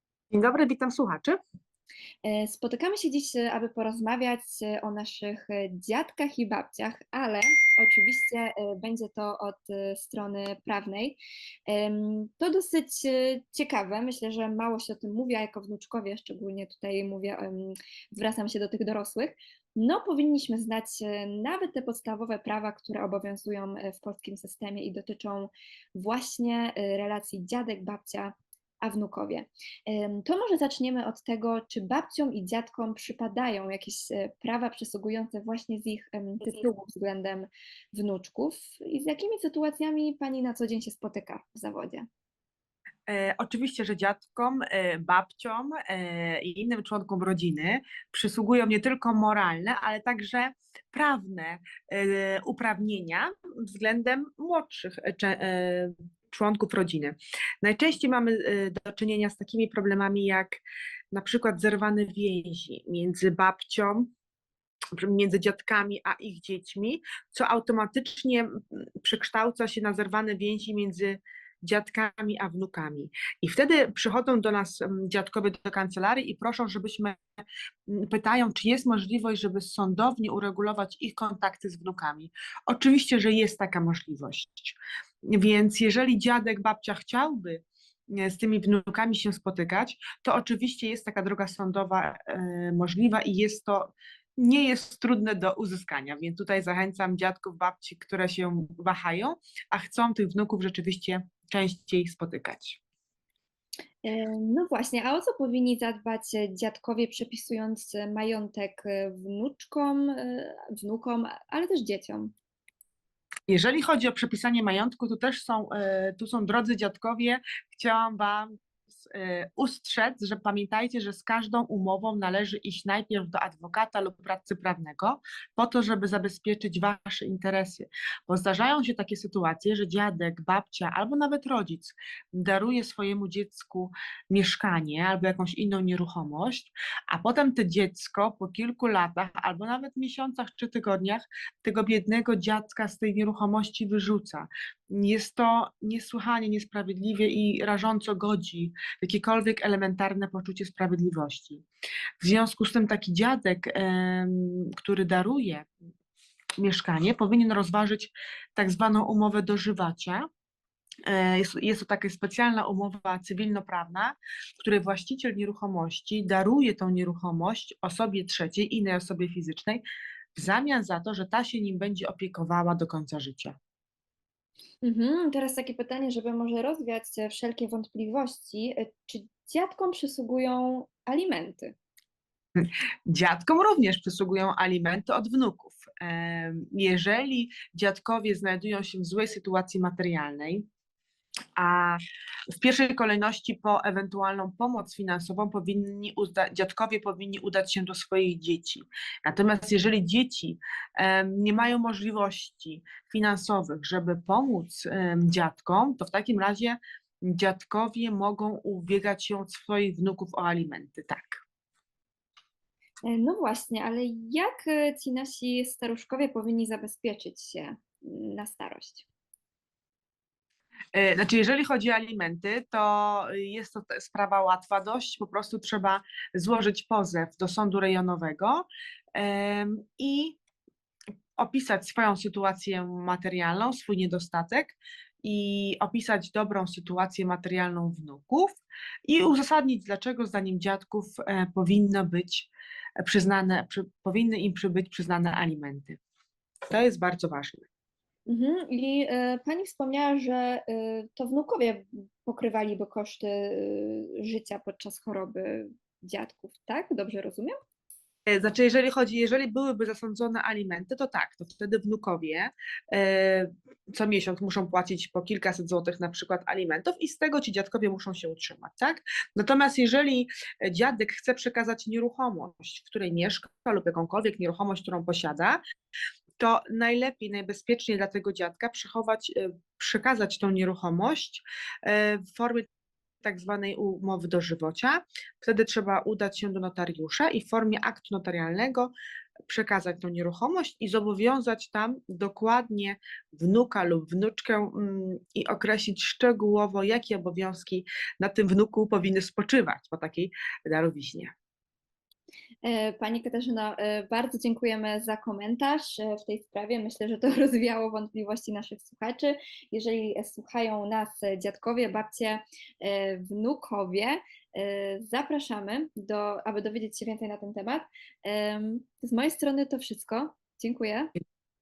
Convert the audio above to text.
Dzień dobry, witam słuchaczy. E, Spotykamy się dziś, e, aby porozmawiać e, o naszych dziadkach i babciach, ale oczywiście będzie to od strony prawnej. To dosyć ciekawe. Myślę, że mało się o tym mówi, a jako wnuczkowie szczególnie tutaj mówię, zwracam się do tych dorosłych. No, powinniśmy znać nawet te podstawowe prawa, które obowiązują w polskim systemie i dotyczą właśnie relacji dziadek, babcia, a wnukowie. To może zaczniemy od tego, czy babciom i dziadkom przypadają jakieś e, prawa przysługujące właśnie z ich em, tytułu względem wnuczków i z jakimi sytuacjami pani na co dzień się spotyka w zawodzie? E, oczywiście, że dziadkom, e, babciom i innym członkom rodziny przysługują nie tylko moralne, ale także prawne uprawnienia względem młodszych członków rodziny. Najczęściej mamy e, do czynienia z takimi problemami jak na przykład zerwane więzi między babcią, między dziadkami a ich dziećmi, co automatycznie przekształca się na zerwane więzi między dziadkami a wnukami. I wtedy przychodzą do nas dziadkowie do kancelarii i proszą, żebyśmy, pytają, czy jest możliwość, żeby sądownie uregulować ich kontakty z wnukami. Oczywiście, że jest taka możliwość. Więc jeżeli dziadek, babcia chciałby e, z tymi wnukami się spotykać, to oczywiście jest taka droga sądowa e, możliwa i jest to nie jest trudne do uzyskania, więc tutaj zachęcam dziadków, babci, które się wahają, a chcą tych wnuków rzeczywiście częściej spotykać. E, No właśnie, a o co powinni zadbać dziadkowie, przepisując majątek wnuczkom, wnukom, ale też dzieciom? Jeżeli chodzi o przepisanie majątku, to też są, e, tu są drodzy dziadkowie, chciałam Wam ustrzec, że pamiętajcie, że z każdą umową należy iść najpierw do adwokata lub radcy prawnego, po to, żeby zabezpieczyć Wasze interesy. Bo zdarzają się takie sytuacje, że dziadek, babcia albo nawet rodzic daruje swojemu dziecku mieszkanie albo jakąś inną nieruchomość, a potem to dziecko po kilku latach albo nawet miesiącach czy tygodniach tego biednego dziadka z tej nieruchomości wyrzuca. Jest to niesłychanie niesprawiedliwie i rażąco godzi jakiekolwiek elementarne poczucie sprawiedliwości. W związku z tym taki dziadek, który daruje mieszkanie, powinien rozważyć tak zwaną umowę dożywacia. E, Jest, jest to taka specjalna umowa cywilnoprawna, w której właściciel nieruchomości daruje tą nieruchomość osobie trzeciej, innej osobie fizycznej, w zamian za to, że ta się nim będzie opiekowała do końca życia. Mhm, teraz takie pytanie, żeby może rozwiać wszelkie wątpliwości. E, Czy dziadkom przysługują alimenty? Dziadkom również przysługują alimenty od wnuków. Jeżeli dziadkowie znajdują się w złej sytuacji materialnej, a w pierwszej kolejności po ewentualną pomoc finansową powinni dziadkowie powinni udać się do swoich dzieci. Natomiast jeżeli dzieci nie mają możliwości finansowych, żeby pomóc dziadkom, to w takim razie dziadkowie mogą ubiegać się od swoich wnuków o alimenty. Tak. E, No właśnie, ale jak e, ci nasi staruszkowie powinni zabezpieczyć się na starość? E, Znaczy, jeżeli chodzi o alimenty, to jest to sprawa łatwa dość. Po prostu trzeba złożyć pozew do sądu rejonowego i opisać swoją sytuację materialną, swój niedostatek i opisać dobrą sytuację materialną wnuków i uzasadnić, dlaczego zdaniem dziadków e, powinno być przyznane, przy, powinny im przy- być przyznane alimenty. To jest bardzo ważne. Mhm. I e, pani wspomniała, że e, to wnukowie pokrywaliby koszty e, życia podczas choroby dziadków, tak? Dobrze rozumiem? Znaczy, jeżeli chodzi, jeżeli byłyby zasądzone alimenty, to tak, to wtedy wnukowie co miesiąc muszą płacić po kilkaset złotych na przykład alimentów i z tego ci dziadkowie muszą się utrzymać, tak? Natomiast jeżeli dziadek chce przekazać nieruchomość, w której mieszka lub jakąkolwiek nieruchomość, którą posiada, to najlepiej, najbezpieczniej dla tego dziadka przechować, e, przekazać tą nieruchomość e, w formie tak zwanej umowy dożywocia. Wtedy trzeba udać się do notariusza i w formie aktu notarialnego przekazać tą nieruchomość i zobowiązać tam dokładnie wnuka lub wnuczkę mm, i określić szczegółowo, jakie obowiązki na tym wnuku powinny spoczywać po takiej darowiźnie. E, Pani Katarzyno, e, bardzo dziękujemy za komentarz e, w tej sprawie. Myślę, że to rozwiało wątpliwości naszych słuchaczy. Jeżeli słuchają nas dziadkowie, babcie, wnukowie, zapraszamy, do, aby dowiedzieć się więcej na ten temat. Em, Z mojej strony to wszystko. Dziękuję.